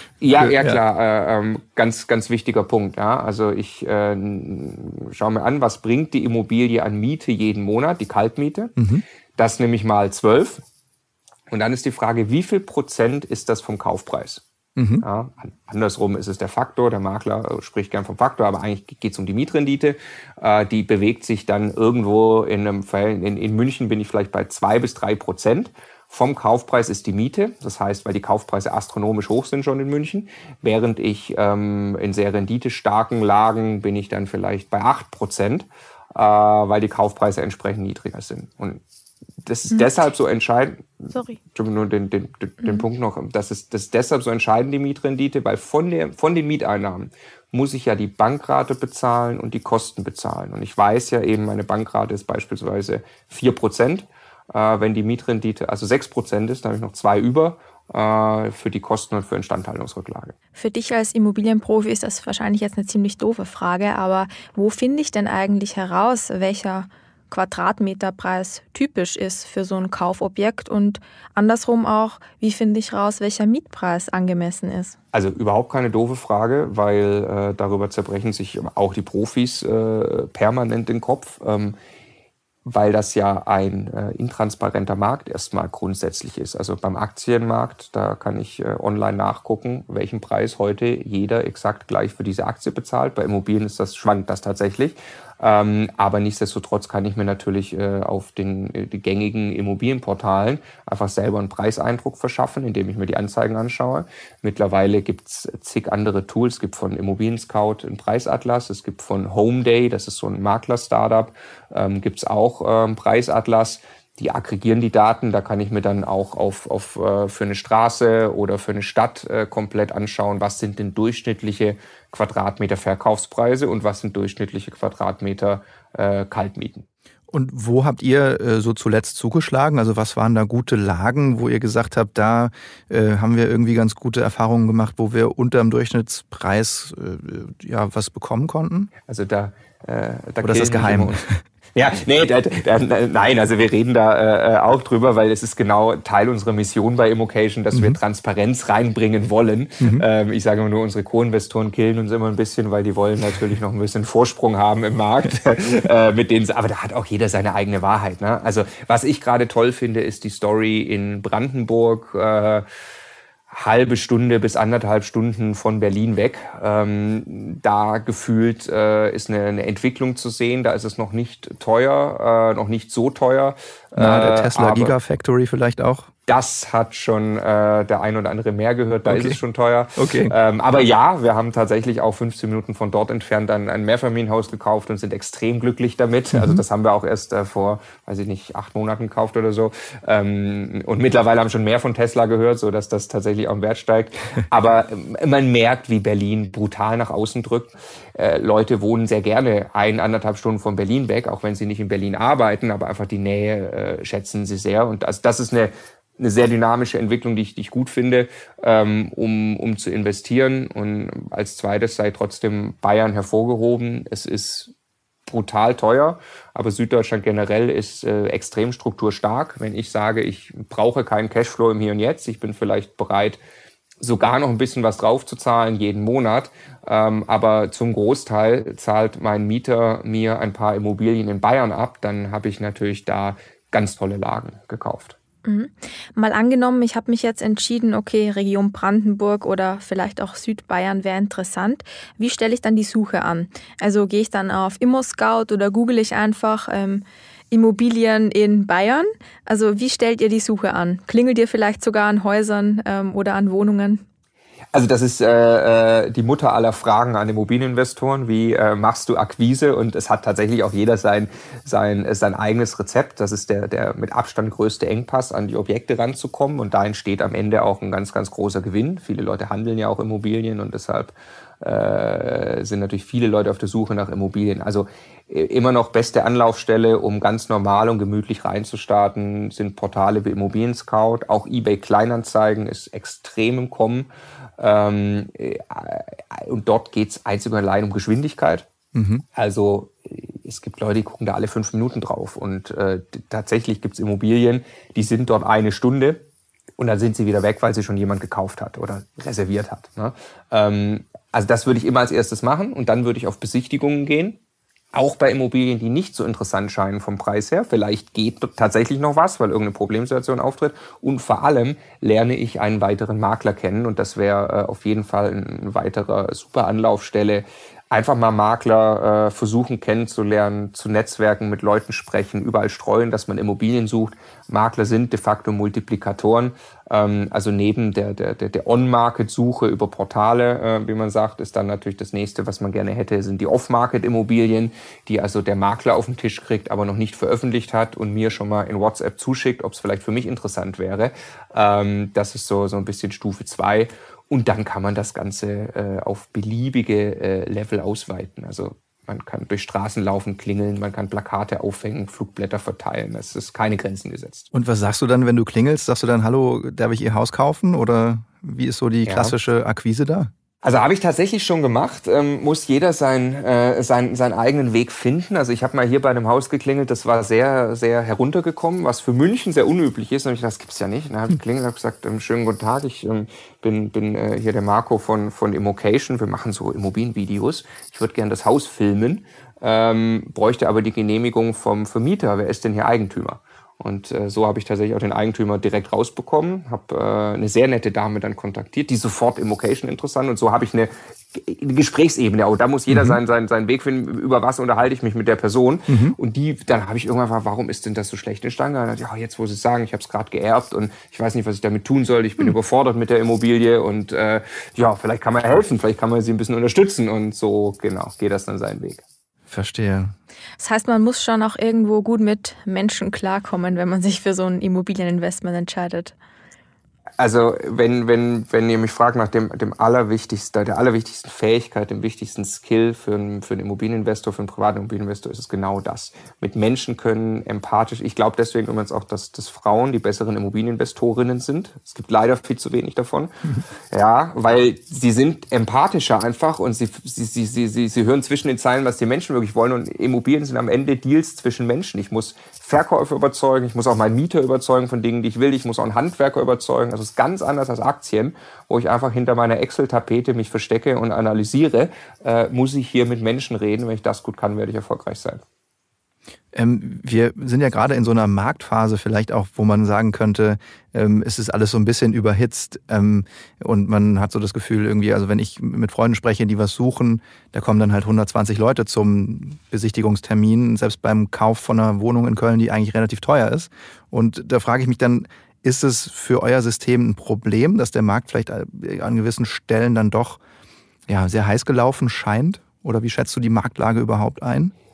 Ja, ja klar, äh, ähm, ganz, ganz wichtiger Punkt. Ja. Also ich äh, schaue mir an, was bringt die Immobilie an Miete jeden Monat, die Kaltmiete. Mhm. Das nehme ich mal zwölf. Und dann ist die Frage, wie viel Prozent ist das vom Kaufpreis? Mhm. Ja, andersrum ist es der Faktor, der Makler äh, spricht gern vom Faktor, aber eigentlich geht es um die Mietrendite. Äh, die bewegt sich dann irgendwo in einem Fall, in, in München bin ich vielleicht bei zwei bis drei Prozent. Vom Kaufpreis ist die Miete, das heißt, weil die Kaufpreise astronomisch hoch sind schon in München, während ich ähm, in sehr renditestarken Lagen bin ich dann vielleicht bei acht Prozent, äh, weil die Kaufpreise entsprechend niedriger sind. Und das ist mhm. deshalb so entscheidend. Sorry. Nur den, den, den, mhm. den Punkt noch. Das ist, das ist deshalb so entscheidend, die Mietrendite, weil von, der, von den Mieteinnahmen muss ich ja die Bankrate bezahlen und die Kosten bezahlen. Und ich weiß ja eben, meine Bankrate ist beispielsweise vier Prozent. Äh, wenn die Mietrendite also sechs Prozent ist, dann habe ich noch zwei über äh, für die Kosten und für Instandhaltungsrücklage. Für dich als Immobilienprofi ist das wahrscheinlich jetzt eine ziemlich doofe Frage, aber wo finde ich denn eigentlich heraus, welcher Quadratmeterpreis typisch ist für so ein Kaufobjekt und andersrum auch, wie finde ich raus, welcher Mietpreis angemessen ist? Also überhaupt keine doofe Frage, weil äh, darüber zerbrechen sich auch die Profis äh, permanent den Kopf. Ähm, weil das ja ein äh, intransparenter Markt erstmal grundsätzlich ist. Also beim Aktienmarkt, da kann ich äh, online nachgucken, welchen Preis heute jeder exakt gleich für diese Aktie bezahlt. Bei Immobilien ist das, schwankt das tatsächlich. Ähm, aber nichtsdestotrotz kann ich mir natürlich äh, auf den äh, gängigen Immobilienportalen einfach selber einen Preiseindruck verschaffen, indem ich mir die Anzeigen anschaue. Mittlerweile gibt's zig andere Tools. Es gibt von Immobilien Scout einen Preisatlas, es gibt von Home Day, das ist so ein Makler-Startup, ähm, gibt's auch ähm, Preisatlas die aggregieren die Daten. Da kann ich mir dann auch auf, auf, äh, für eine Straße oder für eine Stadt äh, komplett anschauen, was sind denn durchschnittliche Quadratmeter Verkaufspreise und was sind durchschnittliche Quadratmeter äh, Kaltmieten. Und wo habt ihr so zuletzt zugeschlagen? Also was waren da gute Lagen, wo ihr gesagt habt, da haben wir irgendwie ganz gute Erfahrungen gemacht, wo wir unter dem Durchschnittspreis ja was bekommen konnten? Also da, da Oder ist das geheim? Ja, nee, da, da, nein, also wir reden da äh, äh, auch drüber, weil es ist genau Teil unserer Mission bei Immocation, dass mhm. wir Transparenz reinbringen wollen. Mhm. Ähm, ich sage immer nur, unsere Co-Investoren killen uns immer ein bisschen, weil die wollen natürlich noch ein bisschen Vorsprung haben im Markt. äh, mit denen, aber da hat auch jeder seine eigene Wahrheit. Ne? Also was ich gerade toll finde, ist die Story in Brandenburg. Äh, halbe Stunde bis anderthalb Stunden von Berlin weg. Ähm, da gefühlt äh, ist eine, eine, Entwicklung zu sehen. Da ist es noch nicht teuer, äh, noch nicht so teuer. Na, der äh, Tesla Gigafactory vielleicht auch? Das hat schon äh, der ein oder andere mehr gehört, da okay. ist es schon teuer. Okay. Ähm, aber ja, wir haben tatsächlich auch 15 Minuten von dort entfernt ein, ein Mehrfamilienhaus gekauft und sind extrem glücklich damit. Mhm. Also das haben wir auch erst äh, vor, weiß ich nicht, acht Monaten gekauft oder so. Ähm, und mittlerweile haben schon mehr von Tesla gehört, so dass das tatsächlich auch im Wert steigt. Aber äh, man merkt, wie Berlin brutal nach außen drückt. Äh, Leute wohnen sehr gerne ein, anderthalb Stunden von Berlin weg, auch wenn sie nicht in Berlin arbeiten, aber einfach die Nähe äh, schätzen sie sehr. Und das, das ist eine eine sehr dynamische Entwicklung, die ich, die ich gut finde, ähm, um, um zu investieren. Und als zweites sei trotzdem Bayern hervorgehoben. Es ist brutal teuer, aber Süddeutschland generell ist äh, extrem strukturstark. Wenn ich sage, ich brauche keinen Cashflow im Hier und Jetzt, ich bin vielleicht bereit, sogar noch ein bisschen was draufzuzahlen jeden Monat, ähm, aber zum Großteil zahlt mein Mieter mir ein paar Immobilien in Bayern ab, dann habe ich natürlich da ganz tolle Lagen gekauft. Mhm. Mal angenommen, ich habe mich jetzt entschieden, okay, Region Brandenburg oder vielleicht auch Südbayern wäre interessant. Wie stelle ich dann die Suche an? Also gehe ich dann auf ImmoScout oder google ich einfach ähm, Immobilien in Bayern? Also wie stellt ihr die Suche an? Klingelt ihr vielleicht sogar an Häusern ähm, oder an Wohnungen? Also das ist äh, äh, die Mutter aller Fragen an Immobilieninvestoren. Wie äh, machst du Akquise? Und es hat tatsächlich auch jeder sein, sein, sein eigenes Rezept. Das ist der, der mit Abstand größte Engpass, an die Objekte ranzukommen. Und da entsteht am Ende auch ein ganz, ganz großer Gewinn. Viele Leute handeln ja auch Immobilien und deshalb äh, sind natürlich viele Leute auf der Suche nach Immobilien. Also äh, immer noch beste Anlaufstelle, um ganz normal und gemütlich reinzustarten, sind Portale wie Immobilien Scout. Auch eBay Kleinanzeigen ist extrem im Kommen. Ähm, äh, und dort geht es einzig und allein um Geschwindigkeit. Mhm. Also es gibt Leute, die gucken da alle fünf Minuten drauf. Und äh, tatsächlich gibt es Immobilien, die sind dort eine Stunde und dann sind sie wieder weg, weil sie schon jemand gekauft hat oder reserviert hat. Ne? Ähm, also das würde ich immer als erstes machen und dann würde ich auf Besichtigungen gehen auch bei Immobilien, die nicht so interessant scheinen vom Preis her. Vielleicht geht tatsächlich noch was, weil irgendeine Problemsituation auftritt. Und vor allem lerne ich einen weiteren Makler kennen. Und das wäre äh, auf jeden Fall eine weitere super Anlaufstelle, einfach mal Makler äh, versuchen kennenzulernen, zu Netzwerken, mit Leuten sprechen, überall streuen, dass man Immobilien sucht. Makler sind de facto Multiplikatoren. Ähm, also neben der, der, der On-Market-Suche über Portale, äh, wie man sagt, ist dann natürlich das nächste, was man gerne hätte, sind die Off-Market-Immobilien, die also der Makler auf den Tisch kriegt, aber noch nicht veröffentlicht hat und mir schon mal in WhatsApp zuschickt, ob es vielleicht für mich interessant wäre. Ähm, das ist so, so ein bisschen Stufe zwei und dann kann man das Ganze äh, auf beliebige äh, Level ausweiten. Also man kann durch Straßen laufen, klingeln, man kann Plakate aufhängen, Flugblätter verteilen. Es ist keine Grenzen gesetzt. Und was sagst du dann, wenn du klingelst? Sagst du dann, hallo, darf ich Ihr Haus kaufen? Oder wie ist so die klassische Akquise da? Also habe ich tatsächlich schon gemacht. Ähm, muss jeder sein, äh, sein, seinen eigenen Weg finden. Also ich habe mal hier bei einem Haus geklingelt, das war sehr, sehr heruntergekommen, was für München sehr unüblich ist. Und ich dachte, das gibt's ja nicht. Und dann habe ich geklingelt und habe gesagt, ähm, schönen guten Tag, ich ähm, bin, bin äh, hier der Marco von, von Immocation. Wir machen so Immobilienvideos. Ich würde gerne das Haus filmen, ähm, bräuchte aber die Genehmigung vom Vermieter. Wer ist denn hier Eigentümer? Und äh, so habe ich tatsächlich auch den Eigentümer direkt rausbekommen, habe äh, eine sehr nette Dame dann kontaktiert, die sofort im Location interessant und so habe ich eine, eine Gesprächsebene. Auch da muss jeder mhm. seinen, seinen, seinen Weg finden, über was unterhalte ich mich mit der Person. Mhm. Und die, dann habe ich irgendwann gefragt, warum ist denn das so schlecht in Stange? Und dann, ja, jetzt wo Sie sagen, ich habe es gerade geerbt und ich weiß nicht, was ich damit tun soll. Ich bin mhm. überfordert mit der Immobilie und äh, ja, vielleicht kann man helfen, vielleicht kann man sie ein bisschen unterstützen und so, genau, geht das dann seinen Weg. Verstehe. Das heißt, man muss schon auch irgendwo gut mit Menschen klarkommen, wenn man sich für so ein Immobilieninvestment entscheidet. Also wenn, wenn, wenn ihr mich fragt nach dem, dem allerwichtigsten, der allerwichtigsten Fähigkeit, dem wichtigsten Skill für einen, für einen Immobilieninvestor, für einen privaten Immobilieninvestor, ist es genau das. Mit Menschen können, empathisch. Ich glaube deswegen übrigens auch, dass, dass Frauen die besseren Immobilieninvestorinnen sind. Es gibt leider viel zu wenig davon. Ja, weil sie sind empathischer einfach und sie, sie, sie, sie, sie, sie hören zwischen den Zeilen, was die Menschen wirklich wollen. Und Immobilien sind am Ende Deals zwischen Menschen. Ich muss Verkäufer überzeugen, ich muss auch meinen Mieter überzeugen von Dingen, die ich will. Ich muss auch einen Handwerker überzeugen. Also ist ganz anders als Aktien, wo ich einfach hinter meiner Excel-Tapete mich verstecke und analysiere, äh, muss ich hier mit Menschen reden. Wenn ich das gut kann, werde ich erfolgreich sein. Ähm, wir sind ja gerade in so einer Marktphase vielleicht auch, wo man sagen könnte, ähm, es ist alles so ein bisschen überhitzt ähm, und man hat so das Gefühl irgendwie, also wenn ich mit Freunden spreche, die was suchen, da kommen dann halt 120 Leute zum Besichtigungstermin, selbst beim Kauf von einer Wohnung in Köln, die eigentlich relativ teuer ist. Und da frage ich mich dann, ist es für euer System ein Problem, dass der Markt vielleicht an gewissen Stellen dann doch ja, sehr heiß gelaufen scheint? Oder wie schätzt du die Marktlage überhaupt ein?